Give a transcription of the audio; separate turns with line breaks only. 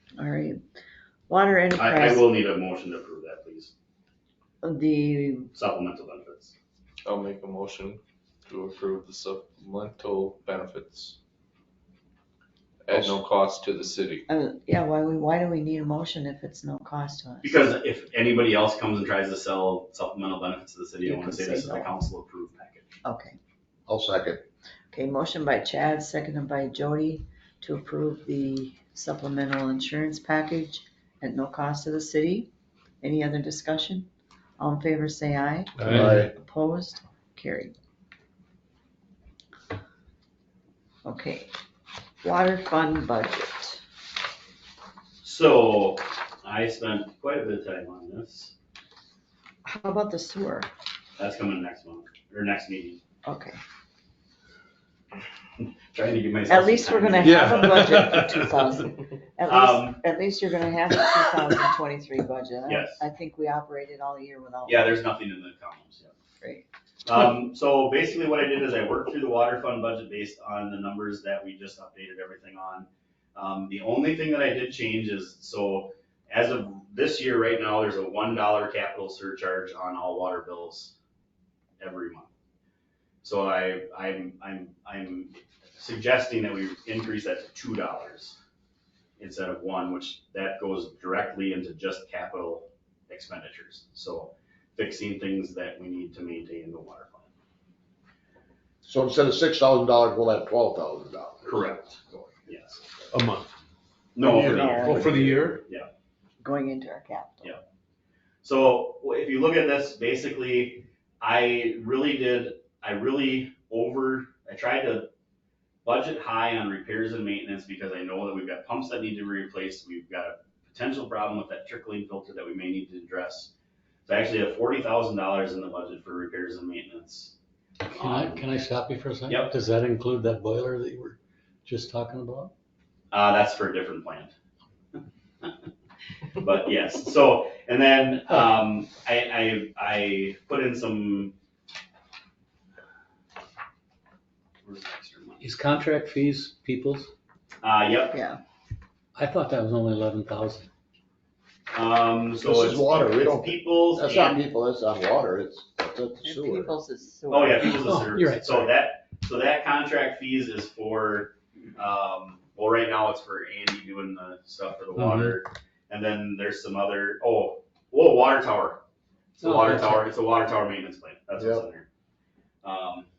All right. Water
I, I
enterprise,
will need a motion to approve that, please.
the,
Supplemental benefits.
I'll make a motion to approve the supplemental benefits at no cost to the city.
uh, yeah, why, we why do we need a motion if it's no cost to us?
Because if anybody else comes and tries to sell supplemental benefits to the city,
You
I wanna
can
say
say
this is a
no.
council approved package.
Okay,
I'll second.
okay, motion by Chad, seconded by Jody to approve the supplemental insurance package at no cost to the city. Any other discussion? All in favor, say aye.
Aye.
Opposed? Carried. Okay, water fund budget.
So I spent quite a bit of time on this.
How about the sewer?
That's coming next month, or next meeting.
Okay,
Trying to give myself.
at
some
least we're
time.
gonna have a budget for two thousand. At least,
Um,
at least you're gonna have a two thousand twenty-three budget. I-
Yes.
I think we operated all year without.
Yeah, there's nothing in the columns, yeah.
Great.
Um, so basically what I did is I worked through the water fund budget based on the numbers that we just updated everything on. Um, the only thing that I did change is, so as of this year right now, there's a one dollar capital surcharge on all water bills every month. So I, I'm, I'm, I'm suggesting that we increase that to two dollars instead of one, which that goes directly into just capital expenditures. So fixing things that we need to maintain the water plant.
So instead of six thousand dollars, we'll have twelve thousand dollars.
Correct. Yes.
A month.
No,
for the year.
Oh, for the year?
Going into our capital.
Yeah. So if you look at this, basically, I really did, I really over, I tried to budget high on repairs and maintenance because I know that we've got pumps that need to be replaced. We've got a potential problem with that trickling filter that we may need to address. So I actually have forty thousand dollars in the budget for repairs and maintenance.
Can I, can I stop you for a second?
Um, Yep.
Does that include that boiler that you were just talking about?
Uh, that's for a different plant. But yes, so, and then, um, I, I, I put in some. where's the extra money?
Is contract fees people's?
Uh, yep,
Yeah,
I thought that was only eleven thousand.
um, so
This
it's.
is water, we
it's
don't-
Peoples
That's not
and,
people, that's not water, it's, that's
and
sewer.
people's is sewer.
oh yeah, people's
Oh,
and
you're right,
service, so
sorry.
that, so that contract fees is for, um, well, right now it's for Andy doing the stuff for the water. And then there's some other, oh, whoa, water tower. It's a
Oh,
water
that's
tower, it's a water tower maintenance plan, that's what's in there. Um,